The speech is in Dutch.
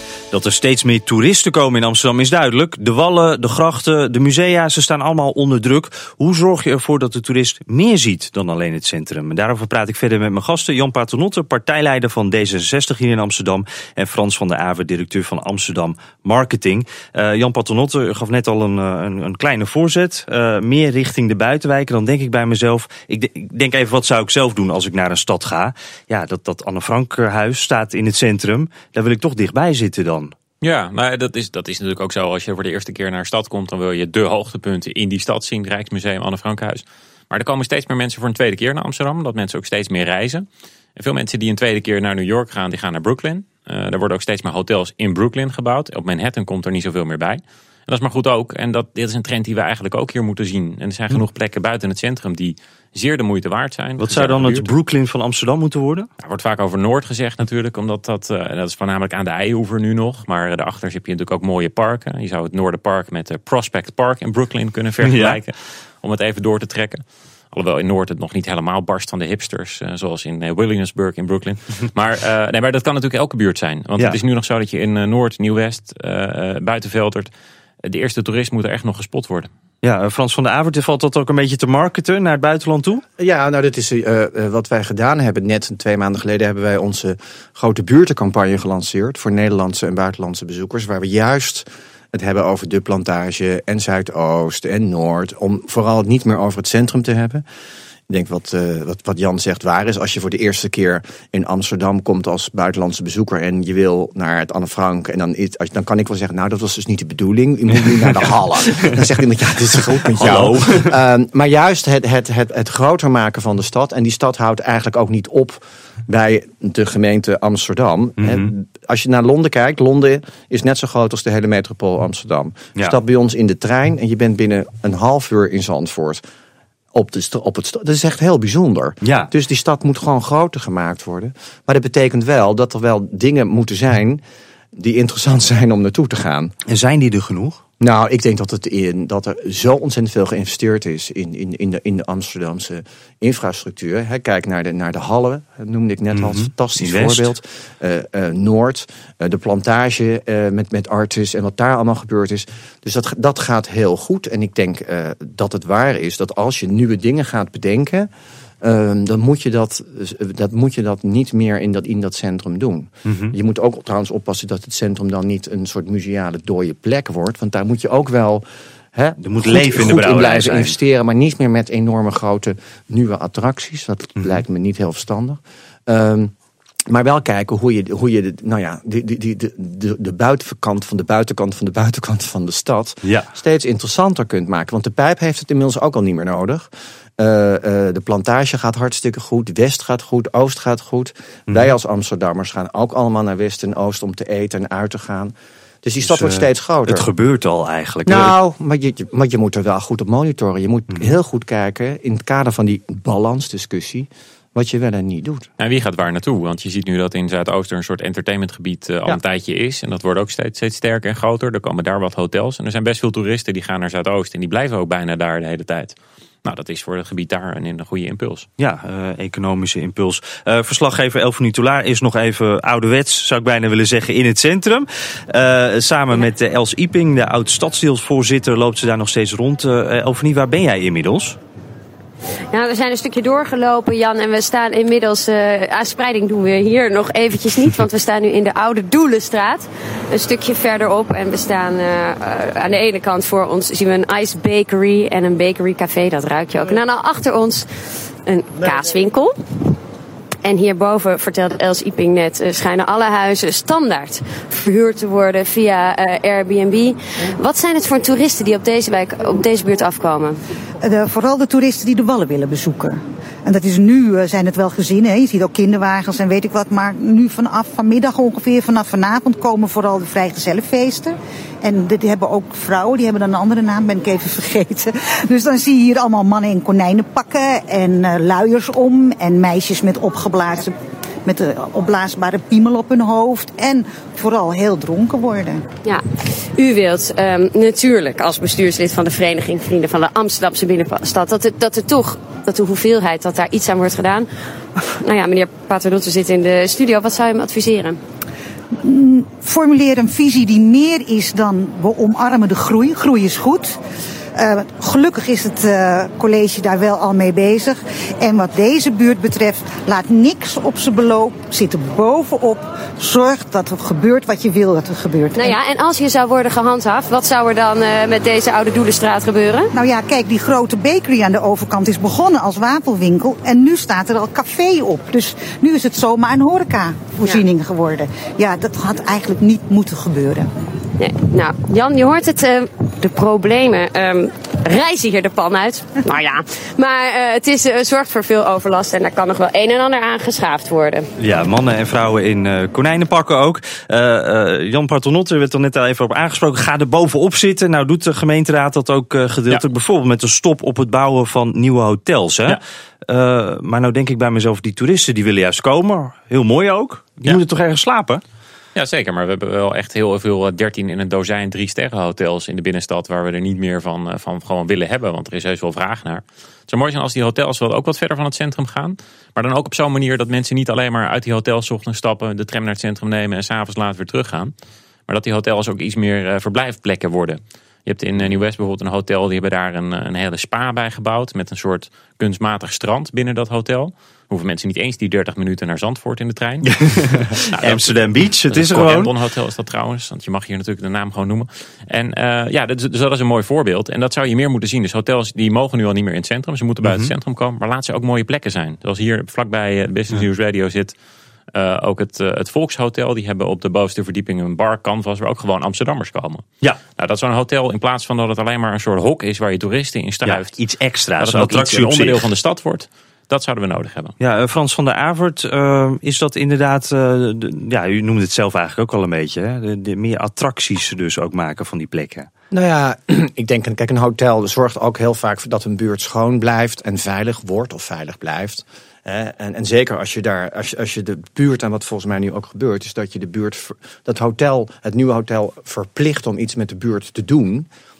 Dat er steeds meer toeristen komen in Amsterdam is duidelijk. De wallen, de grachten, de musea, ze staan allemaal onder druk. Hoe zorg je ervoor dat de toerist meer ziet dan alleen het centrum? En daarover praat ik verder met mijn gasten. Jan Paternotte, partijleider van D66 hier in Amsterdam. En Frans van der Aver, directeur van Amsterdam Marketing. Uh, Jan Paternotte gaf net al een, eh, een, een kleine voorzet. Uh, meer richting de buitenwijken. Dan denk ik bij mezelf, ik, ik, denk even wat zou ik zelf doen als ik naar een stad ga. Ja, dat, dat Anne Frank huis staat in het centrum. Daar wil ik toch dichtbij zitten dan. Ja, maar dat is, dat is natuurlijk ook zo. Als je voor de eerste keer naar een stad komt, dan wil je de hoogtepunten in die stad zien. Rijksmuseum, Anne Frankhuis. Maar er komen steeds meer mensen voor een tweede keer naar Amsterdam. Omdat mensen ook steeds meer reizen. En veel mensen die een tweede keer naar New York gaan, die gaan naar Brooklyn. Uh, er worden ook steeds meer hotels in Brooklyn gebouwd. Op Manhattan komt er niet zoveel meer bij. En dat is maar goed ook. En dat, dit is een trend die we eigenlijk ook hier moeten zien. En er zijn genoeg plekken buiten het centrum die zeer de moeite waard zijn. Wat zou dan het Brooklyn van Amsterdam moeten worden? Er wordt vaak over Noord gezegd natuurlijk, omdat dat, uh, dat is voornamelijk aan de Eiehoever nu nog. Maar daarachter heb je natuurlijk ook mooie parken. Je zou het Noorderpark met de Prospect Park in Brooklyn kunnen vergelijken. Om het even door te trekken. Alhoewel in Noord het nog niet helemaal barst van de hipsters. Uh, zoals in uh, Williamsburg in Brooklyn. maar, uh, nee, maar dat kan natuurlijk elke buurt zijn. Want ja. het is nu nog zo dat je in Noord, Nieuw-West, Buitenveldert... de eerste toerist moet er echt nog gespot worden. Ja, Frans van der Avert, valt dat ook een beetje te marketen naar het buitenland toe? Ja, nou dat is uh, wat wij gedaan hebben. Net twee maanden geleden hebben wij onze grote buurtencampagne gelanceerd... voor Nederlandse en buitenlandse bezoekers. Waar we juist het hebben over de plantage en Zuidoost en Noord. Om vooral het niet meer over het centrum te hebben. Ik denk wat, uh, wat, wat Jan zegt waar is. Als je voor de eerste keer in Amsterdam komt als buitenlandse bezoeker... en je wil naar het Anne Frank... en dan, dan kan ik wel zeggen, nou dat was dus niet de bedoeling. Je moet nu naar de Halle. Dan zegt iemand, ja dit is goed met jou. Uh, maar juist het, het, het, het groter maken van de stad. En die stad houdt eigenlijk ook niet op bij de gemeente Amsterdam. Mm -hmm. Als je naar Londen kijkt, Londen is net zo groot als de hele metropool Amsterdam. Je ja. stapt bij ons in de trein en je bent binnen een half uur in Zandvoort op, de, op het Dat is echt heel bijzonder. Ja. Dus die stad moet gewoon groter gemaakt worden. Maar dat betekent wel dat er wel dingen moeten zijn die interessant zijn om naartoe te gaan. En zijn die er genoeg? Nou, ik denk dat, het in, dat er zo ontzettend veel geïnvesteerd is in, in, in, de, in de Amsterdamse infrastructuur. He, kijk naar de, naar de Hallen, noemde ik net al, mm -hmm. fantastisch West. voorbeeld. Uh, uh, Noord, uh, de plantage met, met Artis en wat daar allemaal gebeurd is. Dus dat, dat gaat heel goed. En ik denk dat het waar is dat als je nieuwe dingen gaat bedenken... Uh, dan moet je dat, dat moet je dat niet meer in dat, in dat centrum doen. Mm -hmm. Je moet ook trouwens oppassen dat het centrum dan niet een soort museale dode plek wordt. Want daar moet je ook wel er moet leven in de in blijven zijn. investeren. Maar niet meer met enorme grote nieuwe attracties. Dat mm -hmm. lijkt me niet heel verstandig. Um, maar wel kijken hoe je, hoe je de, nou ja, de, de, de, de, de buitenkant van de buitenkant van de buitenkant van de stad ja. steeds interessanter kunt maken. Want de pijp heeft het inmiddels ook al niet meer nodig. Uh, uh, de plantage gaat hartstikke goed. West gaat goed. Oost gaat goed. Mm. Wij als Amsterdammers gaan ook allemaal naar West en Oost om te eten en uit te gaan. Dus die stad dus, wordt steeds groter. Het gebeurt al eigenlijk. Nou, maar je, maar je moet er wel goed op monitoren. Je moet mm. heel goed kijken in het kader van die balansdiscussie wat je wel en niet doet. En wie gaat waar naartoe? Want je ziet nu dat in Zuidooster een soort entertainmentgebied uh, al ja. een tijdje is. En dat wordt ook steeds, steeds sterker en groter. Er komen daar wat hotels. En er zijn best veel toeristen die gaan naar Zuidoost. En die blijven ook bijna daar de hele tijd. Nou, dat is voor het gebied daar een, een goede impuls. Ja, uh, economische impuls. Uh, verslaggever Elfanie Toulaar is nog even ouderwets, zou ik bijna willen zeggen, in het centrum. Uh, samen met Els Iping, de oud-stadsdeelsvoorzitter, loopt ze daar nog steeds rond. Elfanie, waar ben jij inmiddels? Nou, we zijn een stukje doorgelopen, Jan. En we staan inmiddels... Uh, aan spreiding doen we hier nog eventjes niet. Want we staan nu in de Oude Doelenstraat. Een stukje verderop. En we staan uh, aan de ene kant voor ons zien we een ice bakery en een bakery café. Dat ruik je ook. En dan achter ons een kaaswinkel. En hierboven, vertelt Els Iping net, uh, schijnen alle huizen standaard verhuurd te worden via uh, Airbnb. Wat zijn het voor toeristen die op deze, wijk, op deze buurt afkomen? De, vooral de toeristen die de Wallen willen bezoeken. En dat is nu, uh, zijn het wel gezinnen. Hè? Je ziet ook kinderwagens en weet ik wat. Maar nu vanaf vanmiddag ongeveer, vanaf vanavond komen vooral de vrijgezellenfeesten. En die hebben ook vrouwen, die hebben dan een andere naam, ben ik even vergeten. Dus dan zie je hier allemaal mannen in konijnenpakken en uh, luiers om. En meisjes met opgeblazen met de opblaasbare piemel op hun hoofd. En vooral heel dronken worden. Ja, u wilt um, natuurlijk als bestuurslid van de Vereniging Vrienden van de Amsterdamse Binnenstad... dat er, dat er toch, dat de hoeveelheid, dat daar iets aan wordt gedaan. Nou ja, meneer Paternotte zit in de studio. Wat zou je hem adviseren? formuleer een visie die meer is dan we omarmen de groei. Groei is goed. Uh, gelukkig is het uh, college daar wel al mee bezig. En wat deze buurt betreft, laat niks op zijn beloop. Zit er bovenop. Zorg dat er gebeurt wat je wil dat er gebeurt. Nou ja, en als je zou worden gehandhaafd, wat zou er dan uh, met deze oude Doelenstraat gebeuren? Nou ja, kijk, die grote bakery aan de overkant is begonnen als wafelwinkel. En nu staat er al café op. Dus nu is het zomaar een horecavoorziening ja. geworden. Ja, dat had eigenlijk niet moeten gebeuren. Nee. Nou, Jan, je hoort het, de problemen um, reizen hier de pan uit. nou ja, maar uh, het is, uh, zorgt voor veel overlast en daar kan nog wel een en ander aan geschaafd worden. Ja, mannen en vrouwen in uh, konijnenpakken ook. Jan Paternotte werd er net al even op aangesproken. Ga er bovenop zitten. Nou doet de gemeenteraad dat ook gedeeltelijk. Ja. Bijvoorbeeld met een stop op het bouwen van nieuwe hotels. Hè? Ja. Uh, maar nou denk ik bij mezelf, die toeristen die willen juist komen. Heel mooi ook. Die ja. moeten toch ergens slapen? Ja, zeker. Maar we hebben wel echt heel veel 13 in een dozijn drie sterren hotels in de binnenstad waar we er niet meer van, van gewoon willen hebben. Want er is heus wel vraag naar. Het zou mooi zijn als die hotels wel ook wat verder van het centrum gaan. Maar dan ook op zo'n manier dat mensen niet alleen maar uit die hotels ochtends stappen, de tram naar het centrum nemen en s'avonds later weer teruggaan. Maar dat die hotels ook iets meer verblijfplekken worden. Je hebt in Nieuw-West bijvoorbeeld een hotel, die hebben daar een, een hele spa bij gebouwd. Met een soort kunstmatig strand binnen dat hotel. Hoeven mensen niet eens die 30 minuten naar Zandvoort in de trein. nou, Amsterdam Beach, het is er gewoon. Een Hotel is dat trouwens, want je mag hier natuurlijk de naam gewoon noemen. En uh, ja, dus, dus, dat is een mooi voorbeeld. En dat zou je meer moeten zien. Dus hotels die mogen nu al niet meer in het centrum. Ze moeten buiten mm -hmm. het centrum komen. Maar laat ze ook mooie plekken zijn. Zoals hier vlakbij uh, Business News Radio zit uh, ook het, uh, het Volkshotel, die hebben op de bovenste verdieping een bar canvas waar ook gewoon Amsterdammers komen. Ja. Nou, dat zo'n hotel in plaats van dat het alleen maar een soort hok is waar je toeristen in stuift. Ja, iets extra. Dat het ook iets een onderdeel van de stad wordt. Dat zouden we nodig hebben. Ja, Frans van der Avert, uh, is dat inderdaad, de, ja, u noemde het zelf eigenlijk ook al een beetje, hè? De, de meer attracties dus ook maken van die plekken. Nou ja, ik denk, kijk, een hotel zorgt ook heel vaak voor dat een buurt schoon blijft en veilig wordt of veilig blijft. En, en zeker als je daar, als je, als je de buurt, en wat volgens mij nu ook gebeurt, is dat je de buurt, dat hotel, het nieuwe hotel verplicht om iets met de buurt te doen.